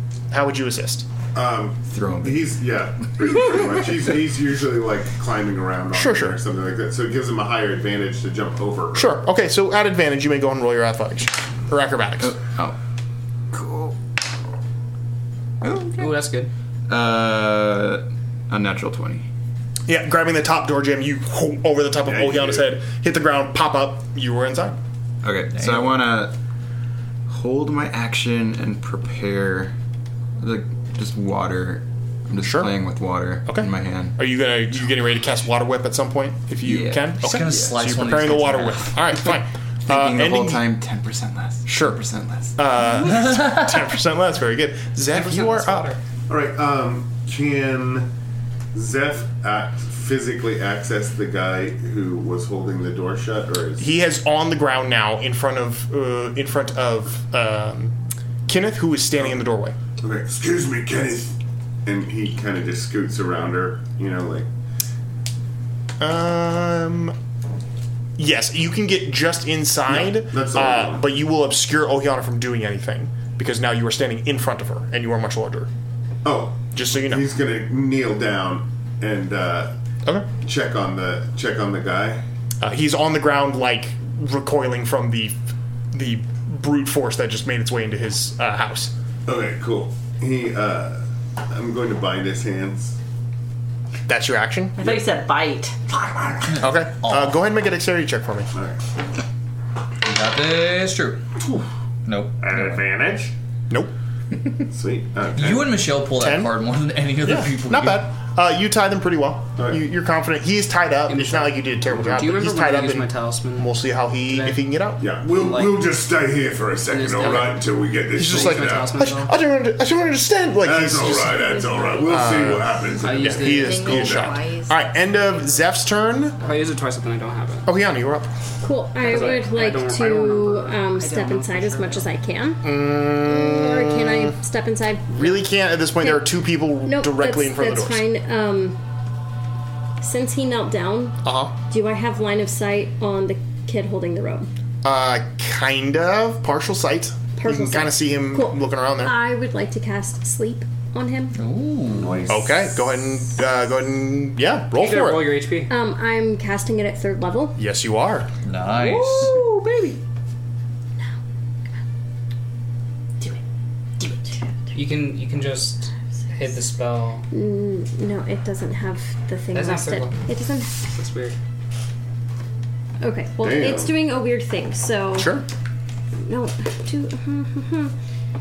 How would you assist? Uh, Um, Throw him. He's yeah, pretty, pretty much. He's, he's usually like climbing around on Sure, there sure. or something like that. So it gives him a higher advantage to jump over. her. Sure. Okay, so at advantage, you may go and roll your athletics or acrobatics. Oh. Ooh, that's good. Uh, unnatural twenty. Yeah, grabbing the top door jam, you ho- over the top of Yeah, you Olgiana's head, hit the ground, pop up, you were inside. Okay, so I want to hold my action and prepare like just water. I'm just playing with water in my hand. Are you gonna you getting ready to cast water whip at some point if you Yeah. can? He's gonna slice so one you're of these preparing the things water in whip. half. All right, fine. Uh, Thinking the whole time, ten percent less. Sure, percent less. Uh, ten percent less. Very good. Zeph, you are up. All right. Um, can Zeph act, physically access the guy who was holding the door shut, or is He is on the ground now in front of uh, in front of um, Kenneth, who is standing in the doorway. Okay, excuse me, Kenneth. And he kind of just scoots around her, you know, like Um. Yes, you can get just inside, that's all I uh, but you will obscure Ohiana from doing anything because now you are standing in front of her and you are much larger. Oh, just so you know, he's gonna kneel down and uh, okay. check on the check on the guy. Uh, he's on the ground, like recoiling from the the brute force that just made its way into his uh, house. Okay, cool. He, uh, I'm going to bind his hands. That's your action. I thought you said bite. Okay, uh, go ahead and make a dexterity check for me. All right. That is true. Nope. An advantage? Nope. Sweet. Uh, You and Michelle pull that Ten? card more than any other Yeah, people. not do. bad. Uh, you tie them pretty well. You, you're confident. He is tied up. It's not like you did a terrible job. Do you but remember he's when tied I up. used and my talisman? We'll see how he if he can get out. Yeah, we'll Like- we'll just stay here for a Just second, have all it- right, until we get this He's just sorted like- out. I- I don't, under- I don't understand. Like That's he's all just- right. That's all right. We'll see Uh, what happens. Yeah, Yeah, he is cool shot. All right, end of Zeph's turn. If I use it twice, then I don't have it. Oh, Hiana, you're up. Cool. I Because I- would I like don't- I to um, step inside as much as I can. Or can I step inside? Mm, Really can't at this point. There are two people No, directly that's, in front of that's the doors. fine. Um, since he knelt down, Uh-huh. do I have line of sight on the kid holding the rope? Uh Kind of partial sight. you can kind of see him looking around there. I would like to cast sleep on him. Okay, go ahead and uh, go ahead and yeah, roll You gotta for it. roll your HP. Um, I'm casting it at third level. Yes, you are. Nice. Ooh, baby. You can you can just hit the spell. Mm, no, it doesn't have the thing That's not listed. third level. It doesn't. That's weird. Okay, well, Damn. it's doing a weird thing, so. Sure. No, two.